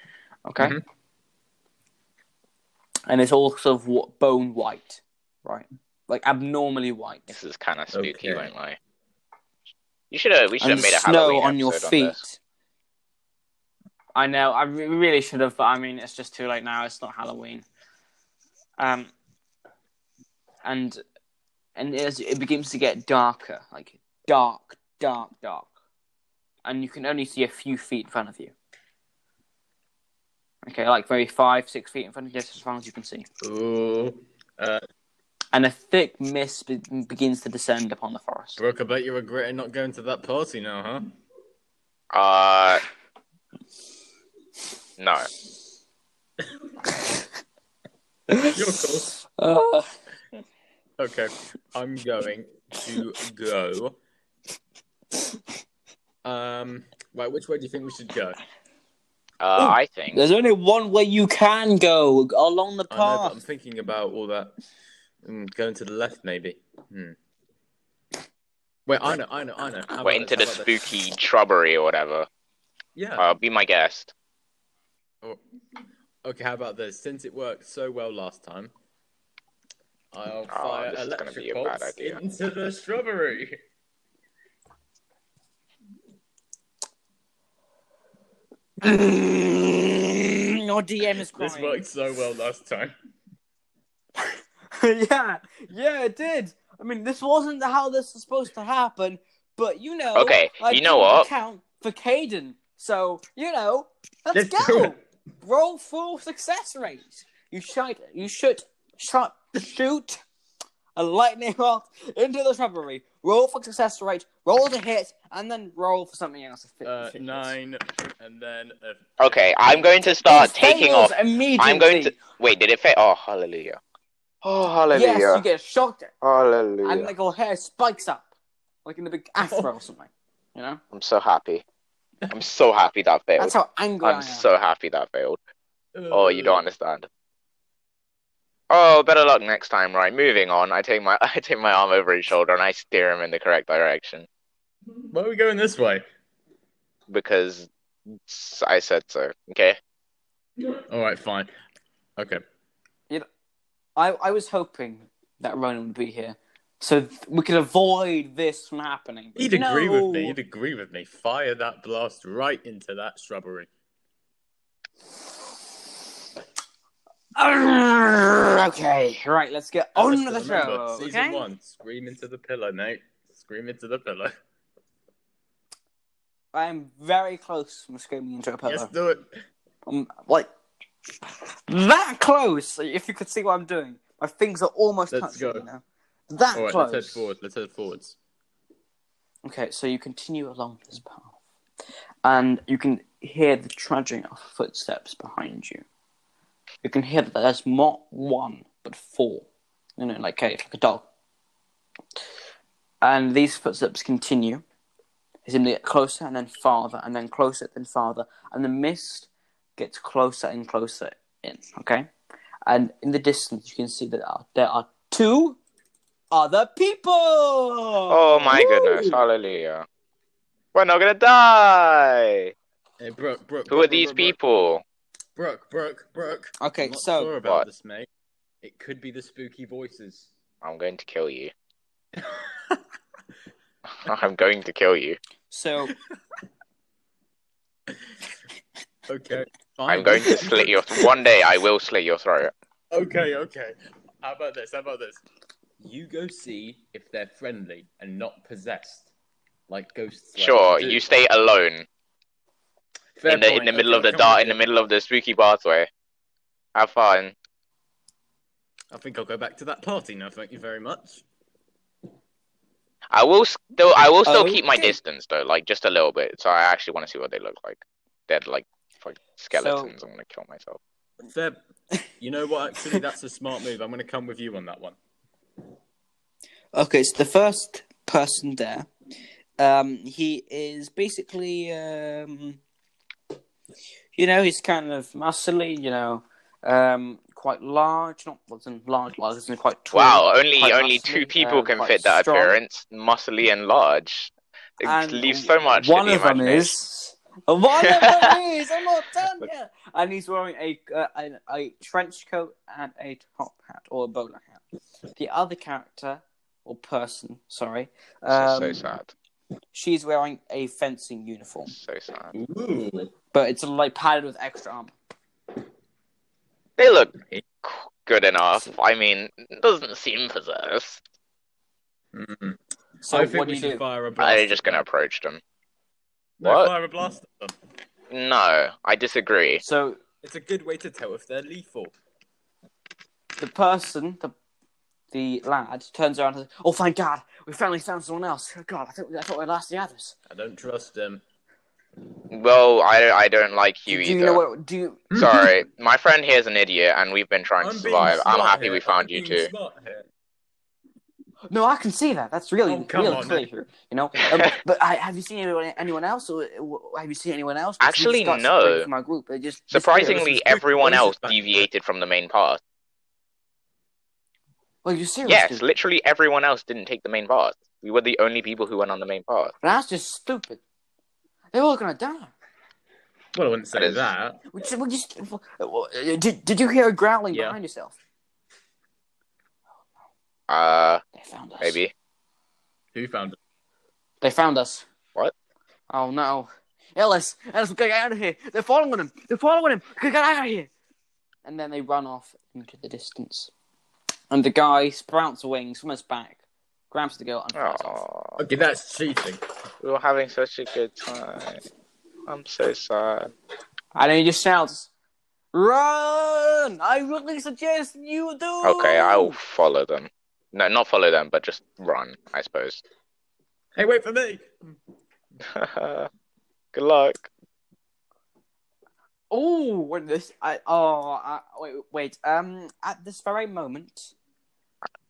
Okay? Mhm. And it's all sort of wa- bone white, right? Like abnormally white. This is kind of spooky, Okay. won't lie. You should have. We should and have made a snow Halloween on your episode on feet. this. I know. I re- really should have, but I mean, it's just too late now. It's not Halloween. Um, and and as it begins to get darker, like dark, dark, dark, and you can only see a few feet in front of you. Okay, like maybe five, six feet in front of you, just as far as you can see. Ooh. Uh, And a thick mist be- begins to descend upon the forest. Brooke, I bet you're regretting not going to that party now, huh? Uh, no. You're cool. Uh, Okay, I'm going to go. Um, right, which way do you think we should go? Uh, I think. there's only one way you can go along the I know, but I'm path. thinking about all that. Mm, going to the left, maybe. Hmm. Wait, I know, I know, I know. How We're about into the this, how about this? spooky shrubbery or whatever. Yeah. Uh, be my guest. Okay, how about this? Since it worked so well last time, Oh, I'll fire this is gonna electric be a bad bolts idea. into the shrubbery. Mm, Your DM is This worked so well last time. yeah, yeah, it did. I mean, this wasn't how this was supposed to happen, but you know. Okay, I you know didn't what? Count for Caden. So you know, let's Let's do go. Roll full success rate. You should, you should shot, shoot a lightning rod into the shrubbery. Roll for success rate. Roll to hit, and then roll for something else. if it- Uh, if it hits. nine, and then a Okay, I'm going to start It taking fails off. immediately. I'm going to. Wait, did it fail? Oh, hallelujah. Oh, hallelujah. Yes, you get shocked, Hallelujah. and like your hair spikes up, like in a big afro or something. You know, I'm so happy. I'm so happy that failed. that's how angry I am. I'm so happy that failed. Oh, you don't understand. Oh, better luck next time, right? Moving on. I take my I take my arm over his shoulder and I steer him in the correct direction Why are we going this way? because I said so. Okay. All right, fine. Okay. I, I was hoping that Ronan would be here, so th- we could avoid this from happening. He'd agree with me. No. He'd agree with me. Fire that blast right into that shrubbery. okay, right. Let's get on with the Remember, show. Season Okay? one. Scream into the pillow, mate. Scream into the pillow. I am very close from screaming into a pillow. Let's do it. I'm, like that close. If you could see what I'm doing, my fingers are almost Let's touching. go. You know? That All right, close. let's head forwards. Let's head forwards. Okay, so you continue along this path, and you can hear the trudging of footsteps behind you. You can hear that there's not one, but four. You know, like a, like a dog. And these footsteps continue. They seem to get closer and then farther, and then closer, then farther, and the mist gets closer and closer in. Okay, and in the distance, you can see that uh, there are two other people. Oh my Woo! goodness. Hallelujah. We're not gonna die. Hey, Brooke, Brooke. Who are Brooke, these Brooke, people? Brooke, Brooke, Brooke. I'm Okay, not so sure about What? this, mate. It could be the spooky voices. I'm going to kill you. I'm going to kill you. so Okay. I'm fine. going to slit your one day I will slit your throat. Okay, okay. How about this? How about this? You go see if they're friendly and not possessed, like ghosts. like Sure, do. you stay alone Fair in the in point. the middle Okay, of the come on, dark in the middle of the spooky pathway. Have fun. I think I'll go back to that party now. Thank you very much. I will still I will still keep my Okay. distance though, like just a little bit. So I actually want to see what they look like. They're like fucking skeletons. I'm gonna kill myself. Fair. You know what? Actually, that's a smart move. I'm going to come with you on that one. okay, so the first person there, um, he is basically, um, you know, he's kind of muscly, you know, um, quite large. Not wasn't large, large, isn't quite tall. Wow, only quite only muscly, two people um, can quite fit that strong. appearance, muscly and large. It And leaves so much. to One the of them imagination. is. One of them is. I'm not done yet. And he's wearing a, uh, a a trench coat and a top hat or a bowler hat. The other character or person, sorry, This is um, so sad. She's wearing a fencing uniform, So sad. Ooh. but it's like padded with extra armor. They look c- good enough. I mean, it doesn't seem possessed. Mm. So I think what do we you should do? fire a blaster. Are they just gonna approach them? No, What? Fire a blaster. No, I disagree. So It's a good way to tell if they're lethal. the person, the the lad, turns around and says, "Oh, thank God, we finally found someone else. Oh, God, I thought I thought we lost the others." I don't trust um, them. Well, I I don't like you do either. you know what? Do you? Sorry, my friend here's an idiot, and we've been trying to I'm being survive. I'm smart happy here. we I'm found you being two. smart here. No, I can see that. That's really, Oh, come really on. clear. You know, um, but I, have you seen anyone, anyone else? Or, uh, have you seen anyone else? Because we Actually, just got no. separated From our group, They just disappeared. Surprisingly, quick everyone poison else back. deviated from the main path. Well, you serious? Yes, dude? literally everyone else didn't take the main path. We were the only people who went on the main path. That's just stupid. They're all gonna die. Well, I wouldn't say That is- that. We just, we just, uh, did, did you hear a growling Yeah. behind yourself? Uh, They found us. maybe. Who found it? They found us. What? Oh no. Ellis, Ellis, we gotta get out of here. They're following him. They're following him. We gotta get out of here. And then they run off into the distance. And the guy sprouts wings from his back, grabs the girl, and flies off. Oh, Okay, that's cheating. we were having such a good time. I'm so sad. And then he just shouts, "Run! I really suggest you do." Okay, I'll follow them. No, not follow them, but just run, I suppose. Hey, wait for me. Good luck. Oh, when this, I oh, I, wait, wait. Um, at this very moment,